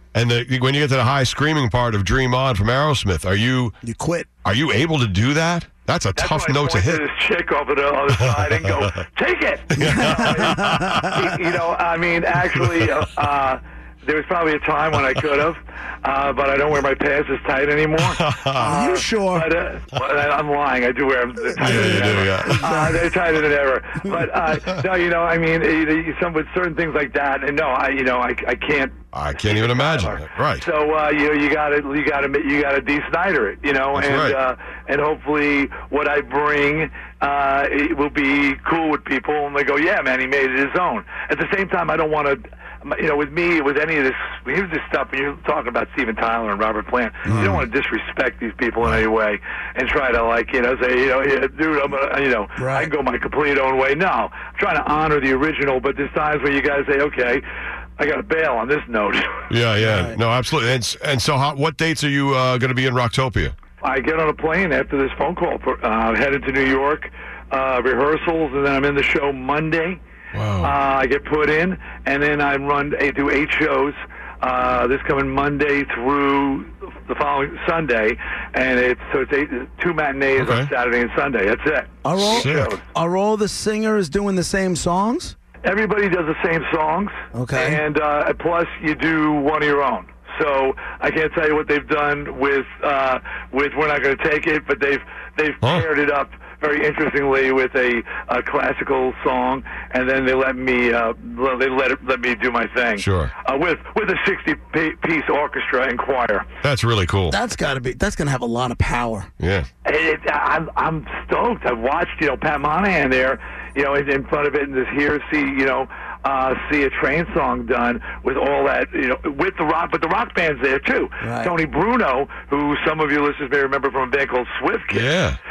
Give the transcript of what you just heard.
And the, when you get to the high screaming part of Dream On from Aerosmith, are you you quit. are you able to do that? That's a tough why I note to point hit. This chick over the other side and go, take it. You know, you know, I mean, actually, uh, uh, there was probably a time when I could have, uh, but I don't wear my pants as tight anymore. Are you sure? But, uh, but I- I'm lying. I do wear them tighter Yeah, you than do, ever. yeah. Uh, they're tighter than ever. But uh, no, you know, I mean, uh, some with certain things like that, and no, I, you know, I, I can't I can't even imagine. Tyler. it. Right. So uh, you know, you got to you got to you got to de-Snyder it, you know, That's and right. uh, and hopefully what I bring uh, it will be cool with people, and they go, yeah, man, he made it his own. At the same time, I don't want to. You know, with me, with any of this, here's this stuff. When you're talking about Steven Tyler and Robert Plant, you Mm. don't want to disrespect these people in any way and try to like, you know, say, you know, yeah, dude, I'm, gonna, you know, I Right. can go my complete own way. No, I'm trying to honor the original, but there's times where you guys say, okay, I got to bail on this note. yeah, yeah. No, absolutely. And, s- and so, how, what dates are you uh, going to be in Rocktopia? I get on a plane after this phone call, uh, headed to New York, uh, rehearsals, and then I'm in the show Monday. Wow. Uh, I get put in, and then I run I do eight shows uh, this coming Monday through the following Sunday, and it's so it's eight, two matinees Okay. on Saturday and Sunday. That's it. Are all Sick. are all the singers doing the same songs? Everybody does the same songs. Okay. And uh, plus, you do one of your own. So I can't tell you what they've done with uh, with We're Not Going to Take It, but they've they've Huh. paired it up very interestingly with a, a classical song, and then they let me uh, le- they let it- let me do my thing. Sure. Uh, with with a sixty pi- piece orchestra and choir. That's really cool. That's got to be. That's gonna have a lot of power. Yeah. It, I'm I'm stoked. I watched you know Pat Monahan there, you know, in, in front of it, and just hear see you know uh, see a train song done with all that you know with the rock, but the rock band's there too. Right. Tony Bruno, who some of you listeners may remember from a band called Swift Kids. Yeah.